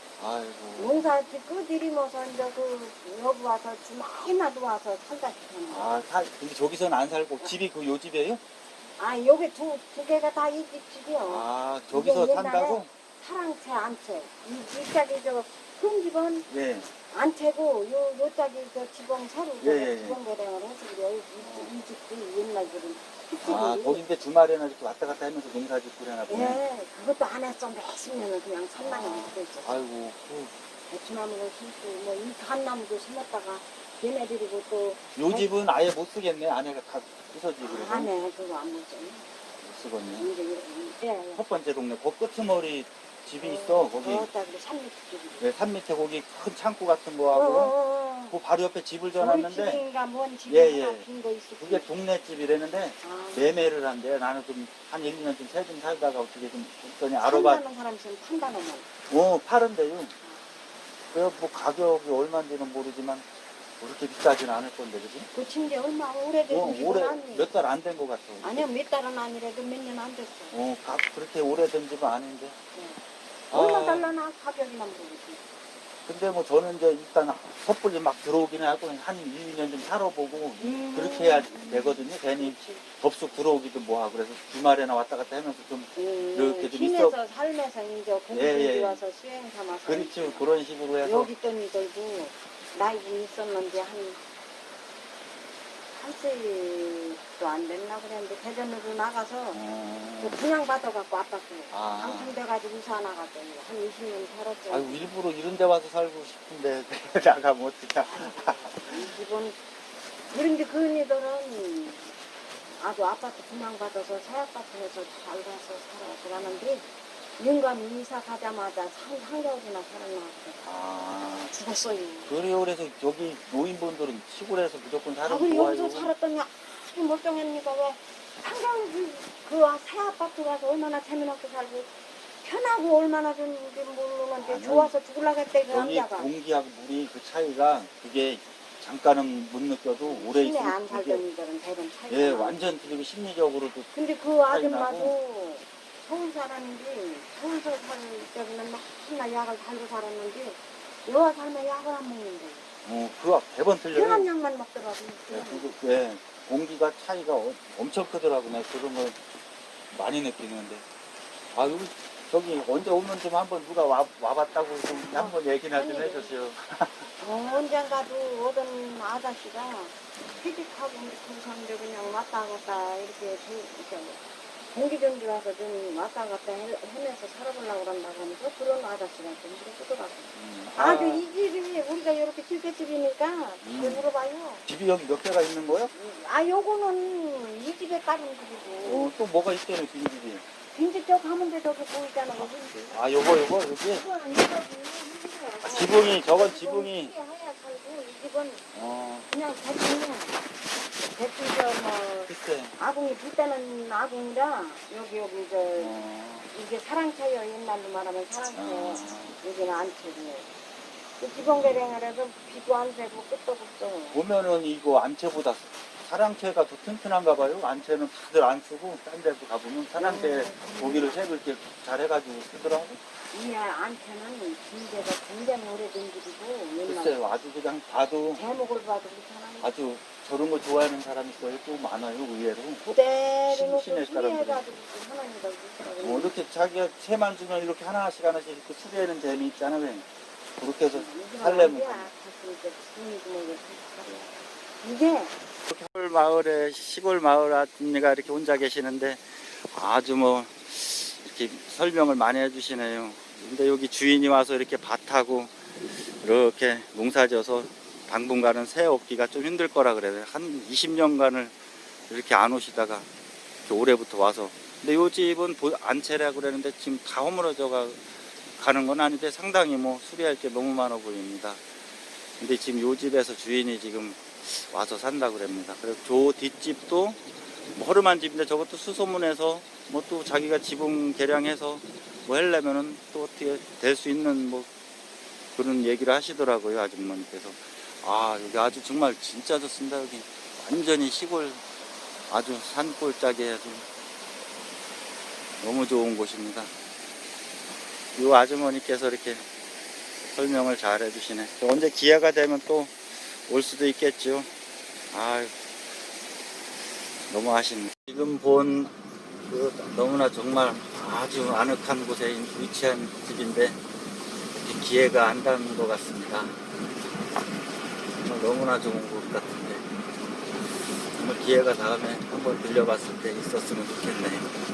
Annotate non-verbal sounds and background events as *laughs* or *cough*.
아이고. 농사 짓고 들이면서 이제 그 여기 와서 주말에나도 와서 살다 싶었네. 아, 사, 근데 저기서는 안 살고, 집이 그 요 집이에요? 아 여기 두, 두 개가 다 이 집 집이요. 아, 저기서 이게 산다고? 사랑채 안 채. 이, 이 짝이 저큰 집은 예. 안채고 요, 요 짝이 저 지붕 새로 예, 예, 예. 지붕 해서 그래요. 이, 이, 이 집도 옛날들은 흙집이. 아, 거긴데 주말에나 이렇게 왔다 갔다 하면서 농사 짓고 그러나 보네. 예, 그것도 안 했어. 몇십 년을 그냥 산나게 먹고 있었어. 아이고, 그, 배추나무를 심고 뭐이 단나무도 심었다가 얘네들이고 또 요 집은 아예 못 쓰겠네. 아내가 다 부서지고 그래서 안에 그거 안 먹죠. 못 쓰겠네. 이제 예. 첫 번째 동네, 그 끝머리 집이 있어. 거기, 어따 그래 산 밑에 집이. 네, 산 밑에 거기 큰 창고 같은 어, 거하고, 어, 어. 그 바로 옆에 집을 집인가 뭔 집이 예, 예. 빈거 있어. 그게 동네 집이라는데, 아, 매매를 한대. 나는 좀, 한 1, 2년 좀새좀 살다가 어떻게 좀, 했더니 알아봐. 산다는 사람 있으면 판다 놓으면. 어, 파는데요. 그래, 뭐 가격이 얼마인지는 모르지만, 그렇게 비싸지는 않을 건데, 그지? 그 침대 얼마 오래된 어, 아니. 몇달 안 된 것 같아. 아니요 몇 달은 아니래도 몇 년 안 됐어. 어, 가, 그렇게 오래된 집은 아닌데. 예. 얼마 아. 달라나 가격이나 모르지. 근데 뭐 저는 이제 일단 섣불리 막 들어오기는 하고 한 1, 2년 좀 살아보고 음. 그렇게 해야 되거든요. 괜히 덥석 들어오기도 뭐하고 그래서 주말에나 왔다 갔다 하면서 좀 이렇게 좀 시내에서 살면서 이제 공부를 예, 예. 와서 수행 삼아서 그렇지 그런 식으로 해서 여기 돈이들도 나이 좀 있었는데 한 한세도 안 됐나 그랬는데 대전으로 나가서 어, 그 분양 받아갖고 아파트 아. 당첨돼가지고 이사 나갔더니 한 20년 살았죠. 아이고 일부러 이런 데 와서 살고 싶은데 나가면 어떡해 이번 그런데 그 언니들은 아주 아파트 분양 받아서 새 아파트에서 잘 가서 살아 그러는데 영감이 이사 가자마자 한 한겨울이나 살았나 아. 죽었어요. 그래요 그래서 여기 노인분들은 시골에서 무조건 아, 살아서 그리 좋아요. 여기서 살았더니 아주 멀쩡하니까 왜? 한강 그새 아파트 가서 얼마나 재미나게 살고 편하고 얼마나 좋은지 모르는데 아니, 좋아서 죽을라고 했대 그 여기 남자가. 공기하고 물이 그 차이가 그게 잠깐은 못 느껴도 오래 시내 안 있으면 살던 그게 이들은 대전 차이가. 예. 완전 그리고 심리적으로도 근데 그 차이 아줌마도 서울 사람인데 서울서 살 때는 막 맨날 약을 달고 살았는데 여와 살면 약을 안 먹는데 어, 그거 배번 틀려요. 편한 약만 먹더라고 예, 그거, 예, 공기가 차이가 어- 엄청 크더라고. 내가 그런 걸 많이 느끼는데. 아, 여기 저기 언제 오면 좀 한번 누가 와, 와봤다고 좀 한번 얘기나 좀 아니, 해주세요. *laughs* 어, 언젠가도 오던 아저씨가 퇴직하고 이렇게 사는데 그냥 왔다 갔다 이렇게 공기전주 와서 좀 왔다 갔다 해- 해면서 살아보려고 그런다고 하면서 그런 아저씨가 좀 그러더라고. 음. 아, 그이 집이 우리가 이렇게 칠개집이니까 음. 왜 물어봐요? 집이 여기 몇 개가 있는 거요? 아, 요거는 이 집에 깔은 집이고 어, 또 뭐가 있대요, 빈집이. 빈집 쪽 하면 저기 보이잖아, 그 빈집. 아, 요거, 요거, 여기. 이건 이거지. 아, 지붕이, 저건 지붕이. 하야 살고 이 집은 어, 그냥 대충 대충 저뭐 글쎄. 아궁이 불 때는 아궁이라 여기 여기 저 어, 이게 사랑채요. 옛날로 말하면 사랑채 아. 여기는 안채고. 그 지붕계량을 해서 비도 안 새고 끝도 없어 보면은 이거 안채보다 사랑채가 더 튼튼한가 봐요. 안채는 다들 안 쓰고, 딴 데도 가보면 사랑채 고기를 새로 이렇게 잘 해가지고 쓰더라고. 이 안채는 진짜가 굉장히 오래된 집이고 옛날 글쎄요, 아주 그냥 봐도 제목을 봐도 그렇잖아 아주 저런 거 좋아하는 사람이 있어요. 또 많아요, 의외로. 그대로 놓고 신신의 사람들은. 수리해가지고 하나님도 뭐 이렇게 자기가 채만 주면 이렇게 하나씩 하나씩 이렇게 수리하는 재미 있잖아, 왜? 그렇게 해서 살려면. 이게 마을에 시골 마을 아줌니가 이렇게 혼자 계시는데 아주 뭐 이렇게 설명을 많이 해주시네요. 근데 여기 주인이 와서 이렇게 밭하고 이렇게 농사져서 당분간은 새 얻기가 좀 힘들 거라 그래요. 한 20년간을 이렇게 안 오시다가 이렇게 올해부터 와서. 근데 요 집은 보- 안채라고 그러는데 지금 다 허물어져 가, 가는 건 아닌데 상당히 뭐 수리할 게 너무 많아 보입니다. 근데 지금 요 집에서 주인이 지금 와서 산다 그럽니다. 그리고 저 뒷집도 뭐 허름한 집인데 저것도 수소문해서 뭐 또 자기가 지붕 개량해서 뭐 하려면은 또 어떻게 될 수 있는 뭐 그런 얘기를 하시더라고요 아주머니께서 아 여기 아주 정말 진짜 좋습니다 여기 완전히 시골 아주 산골짜기에 아주 너무 좋은 곳입니다. 이 아주머니께서 이렇게 설명을 잘 해주시네. 언제 기회가 되면 또 올 수도 있겠죠. 아유, 너무 아쉽네. 지금 본, 그, 너무나 정말 아주 아늑한 곳에 위치한 집인데, 기회가 안 닿는 것 같습니다. 정말 너무나 좋은 곳 같은데, 정말 기회가 다음에 한번 들려봤을 때 있었으면 좋겠네요.